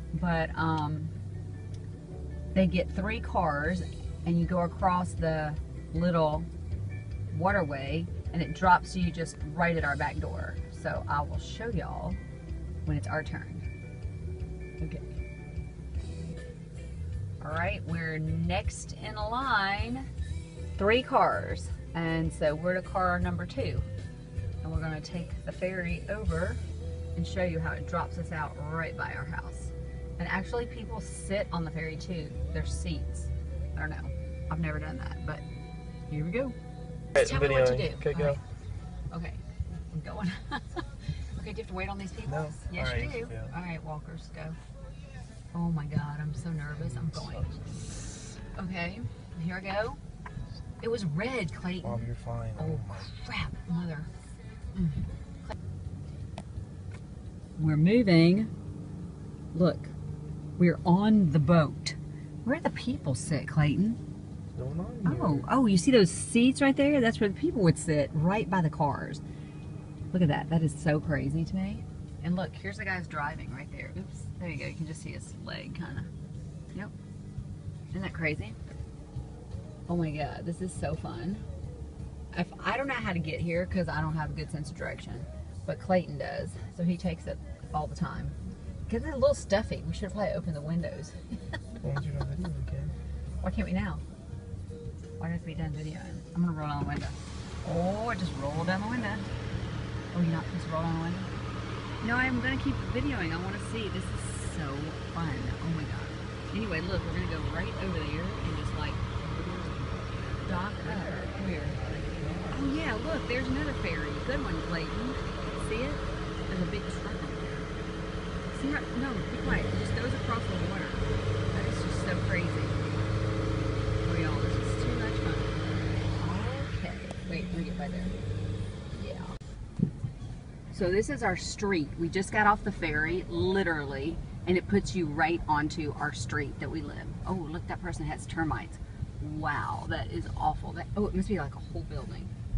But um, they get three cars and you go across the little waterway and it drops you just right at our back door. So I will show y'all when it's our turn. Okay. All right, we're next in line. Three cars. And so we're to car number two. And we're gonna take the ferry over and show you how it drops us out right by our house. And actually people sit on the ferry too. There's seats. I don't know. I've never done that, but here we go. Right, Tell me what to do. Okay, go. Right. Okay, I'm going. okay, do you have to wait on these people? No. Yes, All you right, do. yeah. All right, walkers, go. Oh my God, I'm so nervous. I'm going. Okay, here I go. It was red, Clayton. Mom, you're fine. Oh Oh my. crap, mother. Mm. We're moving. Look, we're on the boat. Where do the people sit, Clayton? What's going on here? Oh, oh, you see those seats right there? That's where the people would sit, right by the cars. Look at that. That is so crazy to me. And look, here's the guy's driving right there. Oops. There you go. You can just see his leg, kind of. Yep. Isn't that crazy? Oh my God, this is so fun. If I don't know how to get here because I don't have a good sense of direction, but Clayton does, so he takes it all the time. Because it's a little stuffy. We should probably open the windows. Why don't you know video, okay? Why can't we now? Why does it have to be done videoing? I'm gonna roll down the window. Oh, I just rolled down the window. Oh, you're not supposed to roll down the window? No, I'm gonna keep videoing. I wanna see. This is so fun. Oh my god. Anyway, look, we're gonna go right over there and just like dock up. Come here. Oh yeah, look, there's another ferry. Good one, Clayton. See it? There's a big truck over there. See right? No, be quiet. It just goes across the water. That is just so crazy. Oh, y'all, this is too much fun. Okay. Wait, let me get by there. Yeah. So this is our street. We just got off the ferry, literally, and it puts you right onto our street that we live. Oh, look, that person has termites. Wow, that is awful. That, oh, it must be like a whole building.